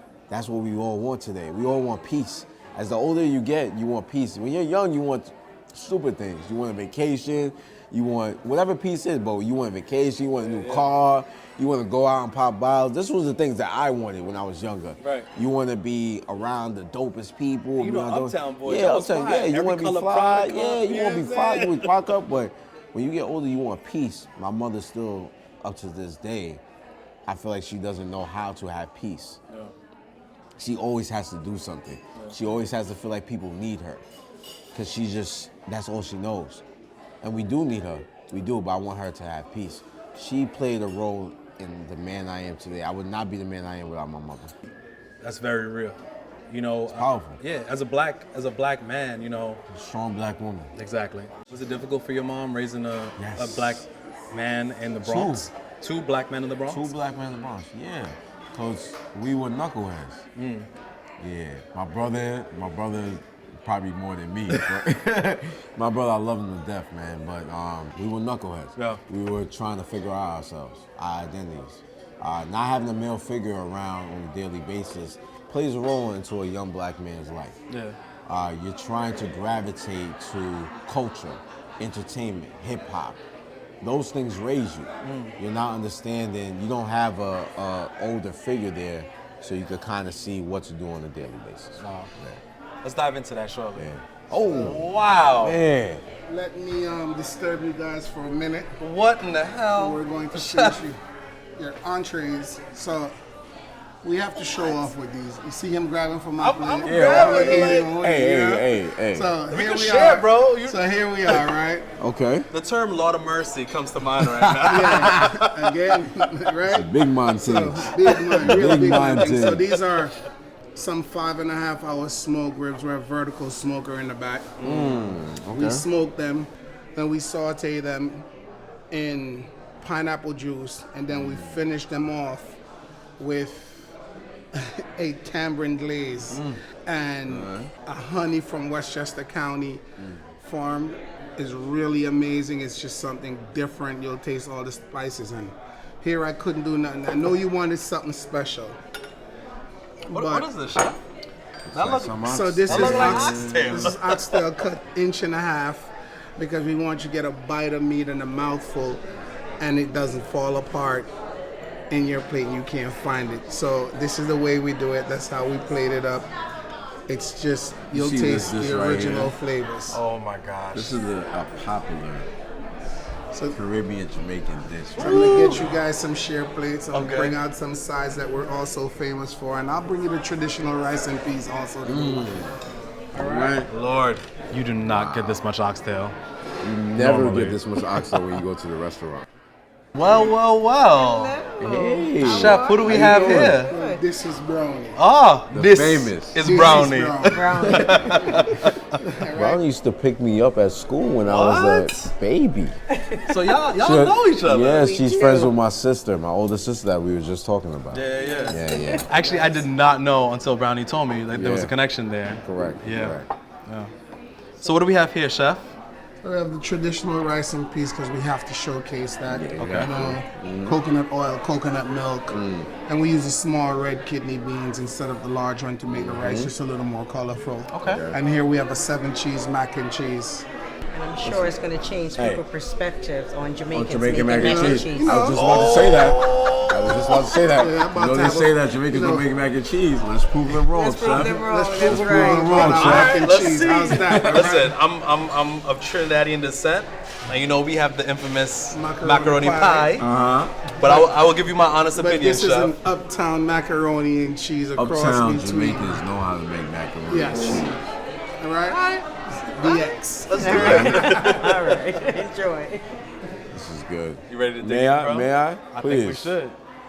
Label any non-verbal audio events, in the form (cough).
That's what we all want today. We all want peace. As the older you get, you want peace. When you're young, you want stupid things. You want a vacation. You want whatever peace is, but you want a vacation. You want a new car. You want to go out and pop bottles. This was the things that I wanted when I was younger. Right. You want to be around the dopest people. You know, around those- Uptown Boys, Yeah, that was uptown. fly. Yeah, you Every want to be color fly. product Yeah, club, you you want to know be what I'm fly. You saying? would fuck up, (laughs) but when you get older, you want peace. My mother still, up to this day, I feel like she doesn't know how to have peace. She always has to do something. She always has to feel like people need her, because she just that's all she knows, and we do need her. We do, but I want her to have peace. She played a role in the man I am today. I would not be the man I am without my mother. That's very real. You know, it's powerful. yeah, as a black as a black man, you know, A strong black woman. exactly. Was it difficult for your mom raising a, Yes. a black man in the Bronx? Two, black men in the Bronx. Two black men in the Bronx, yeah. Cause we were knuckleheads. Mm. Yeah. My brother, my brother probably more than me. but- (laughs) my brother, I love him to death, man. But um, we were knuckleheads. Yeah. We were trying to figure out ourselves, our identities. Uh, not having a male figure around on a daily basis plays a role into a young black man's life. Yeah. Uh, you're trying to gravitate to culture, entertainment, hip hop. Those things raise you. You're not understanding. You don't have a, a older figure there, so you could kind of see what to do on a daily basis. Wow. Let's dive into that shortly. Yeah. Oh Wow. man, Let me um, disturb you guys for a minute. What in the hell? We're going to (laughs) finish you, your entrees. So we have to show off with these. You see him grabbing from my I'm- plate. I'm Yeah, grabbing I'm it. eating, Hey, yeah. hey, hey, hey. So We here can we share, are, bro. You- So here we are, (laughs) right? okay. The term "Lord of Mercy" comes to mind right now. (laughs) Yeah, again, (laughs) right? Big man So things. (laughs) big money, really Big big, money. money. So these are some five and a half hour smoke ribs. We're a vertical smoker in the back. We Okay. smoke them, then we saute them in pineapple juice, and then we finish them off with (laughs) a tamarind glaze and a honey from Westchester County farm is really amazing. It's just something different. You'll taste all the spices and here I couldn't do nothing. I know you wanted something special. What, but- what is this shit? That look, Some ox- so this that is, look like ox- oxtail. this is oxtail cut inch and a half because we want you to get a bite of meat and a mouthful and it doesn't fall apart in your plate and you can't find it. So this is the way we do it. That's how we plate it up. It's just you'll see this- taste this the right original here? flavors. Oh my gosh. This is a, a popular So Caribbean Jamaican dish. I'm gonna get you guys some share plates. I'll Okay. bring out some sides that we're also famous for, and I'll bring you the traditional rice and peas also. to Mm. go with it. All right. Lord, you do not get this much oxtail. You never Normally. get this much oxtail when you go to the restaurant. Well, well, well. Hey. Chef, who do we have doing? here? Well, This is brownie. Oh, The this famous. is This is brownie. Brown. Brown used to pick me up at school when I was a What? baby. So y'all, y'all know each other. Yes, she's friends with my sister, my older sister that we were just talking about. Yeah, yeah. yeah, yeah. Actually, I did not know until Brownie told me that there was Yeah. a connection there. Correct. Yeah. Correct. So what do we have here, chef? We have the traditional rice and peas because we have to showcase that. Yeah, Mm-hmm. Mm. You know, Coconut oil, coconut milk, and we use the small red kidney beans instead of the large one to make the Mm-hmm. rice just a little more colorful. Okay. Yeah. And here we have a seven cheese mac and cheese. Oh, And I'm sure it's going to change Hey. people's perspectives on Jamaicans Jamaican mac making and cheese. I was No. just about to say that. Oh. I was just about to say that. Yeah, I'm about you know to they have say a- that Jamaicans you know- don't make mac and cheese. Let's prove them wrong, Let's prove chef. them wrong. Let's That's prove it right. wrong, with our All mac right, and let's cheese. see. (laughs) How's that? All right. Listen, I'm, I'm, I'm of Trinidadian descent. And you know, we have the infamous macaroni, Macaroni pie. pie. Uh-huh. But I will, I will give you my honest But opinion, this is chef. an uptown macaroni and cheese across Uptown between. Jamaicans know how to make macaroni Yes. and cheese. All right? DX. Let's do it. (laughs) All right, (laughs) enjoy. This is good. You ready to take may it, I? bro? May I? I Please. think we should.